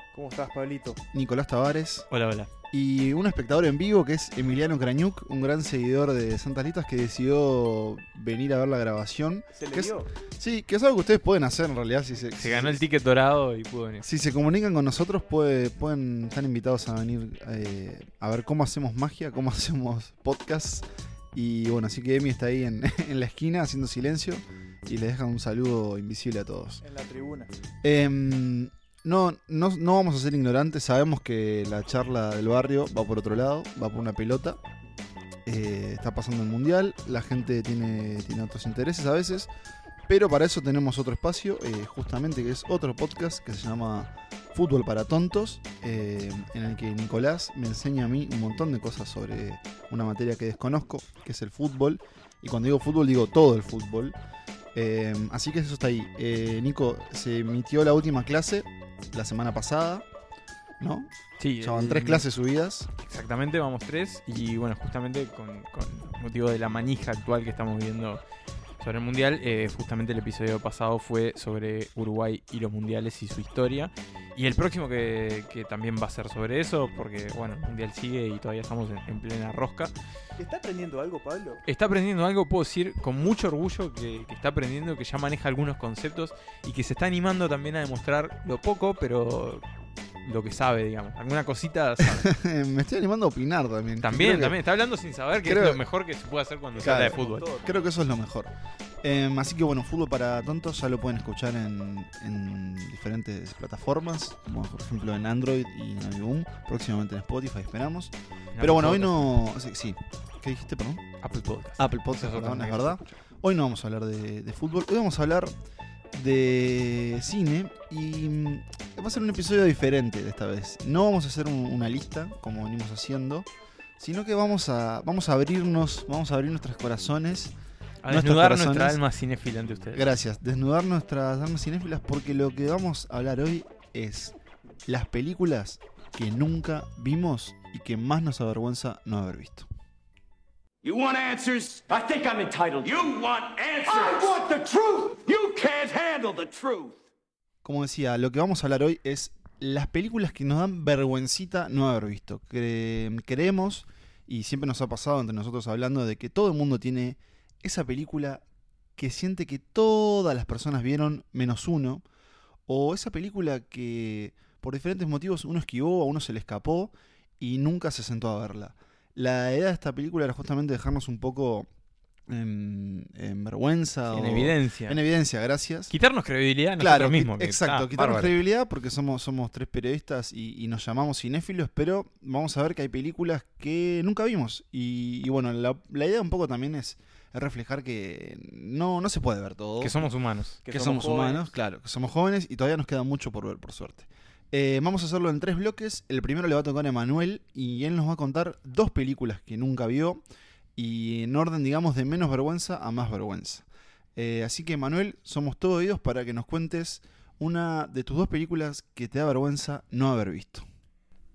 ¿Cómo estás, Pablito? Nicolás Tavares Hola, hola. y un espectador en vivo que es Emiliano Craniuk, un gran seguidor de Santas Listas que decidió venir a ver la grabación. ¿Se ¿Qué le es? dio? Sí, que es algo que ustedes pueden hacer en realidad si se, Se ganó el ticket dorado y pudo venir. Si se comunican con nosotros, puede- pueden estar invitados a venir eh, a ver cómo hacemos magia, cómo hacemos podcast. Y bueno, así que Emi está ahí en, en la esquina haciendo silencio y les deja un saludo invisible a todos. En la tribuna. Em, no, no, no vamos a ser ignorantes, sabemos que la charla del barrio va por otro lado, va por una pelota. Eh, está pasando el mundial, la gente tiene, tiene otros intereses a veces, pero para eso tenemos otro espacio, eh, justamente que es otro podcast que se llama Fútbol para Tontos, eh, en el que Nicolás me enseña a mí un montón de cosas sobre una materia que desconozco, que es el fútbol. Y cuando digo fútbol, digo todo el fútbol. Eh, así que eso está ahí. Eh, Nico, se emitió la última clase la semana pasada, ¿no? Sí, Ya van el- tres clases subidas. Exactamente, vamos tres. Y bueno, justamente con, con motivo de la manija actual que estamos viviendo sobre el Mundial, eh, justamente el episodio pasado fue sobre Uruguay y los Mundiales y su historia. Y el próximo que, que también va a ser sobre eso, porque bueno, el Mundial sigue y todavía estamos en- en plena rosca. ¿Está aprendiendo algo, Pablo? está aprendiendo algo, puedo decir con mucho orgullo que, que está aprendiendo, que ya maneja algunos conceptos y que se está animando también a demostrar lo poco, pero lo que sabe, digamos. Alguna cosita sabe. me estoy animando a opinar también. también, Creo que- también. Está hablando sin saber que creo- es lo mejor que se puede hacer cuando se habla de Claro. fútbol. Todo. Creo que eso es lo mejor. Em, así que bueno, Fútbol para Tontos ya lo pueden escuchar en, en diferentes plataformas, como por ejemplo en Android y en iBoom, próximamente en Spotify, esperamos. Pero bueno, hoy no... Ah, Sí, sí. ¿Qué dijiste, perdón? Apple Podcast. Apple Esa Podcast, es otra perdón, es que verdad. se escucha. Hoy no vamos a hablar de, de fútbol, hoy vamos a hablar de cine y mm, va a ser un episodio diferente de esta vez. No vamos a hacer un- una lista como venimos haciendo, sino que vamos a, vamos a abrirnos, vamos a abrir nuestros corazones. A Nuestros desnudar nuestra corazones. alma cinefila ante ustedes. Gracias, desnudar nuestras armas cinéfilas porque lo que vamos a hablar hoy es las películas que nunca vimos y que más nos avergüenza no haber visto. You want answers? I think I'm entitled. You want answers? I want the truth! You can't handle the truth! como decía, lo que vamos a hablar hoy es las películas que nos dan vergüencita no haber visto. Cre- creemos, y siempre nos ha pasado entre nosotros hablando, de que todo el mundo tiene esa película que siente que todas las personas vieron menos uno, o esa película que por diferentes motivos uno esquivó, a uno se le escapó y nunca se sentó a verla. La idea de esta película era justamente dejarnos un poco en, en vergüenza. En o- evidencia. En evidencia, gracias. Quitarnos credibilidad a Claro, nosotros mismos. qui- que exacto, está quitarnos bárbaro. credibilidad porque somos, somos tres periodistas y, y nos llamamos cinéfilos, pero vamos a ver que hay películas que nunca vimos. Y, y bueno, la, la idea un poco también es reflejar que no, no se puede ver todo. Que somos humanos. que somos, humanos, claro, que somos jóvenes y todavía nos queda mucho por ver, por suerte. Eh, vamos a hacerlo en tres bloques. El primero le va a tocar a Emanuel y él nos va a contar dos películas que nunca vio y en orden, digamos, de menos vergüenza a más vergüenza. Eh, así que, Manuel, somos todos oídos para que nos cuentes una de tus dos películas que te da vergüenza no haber visto.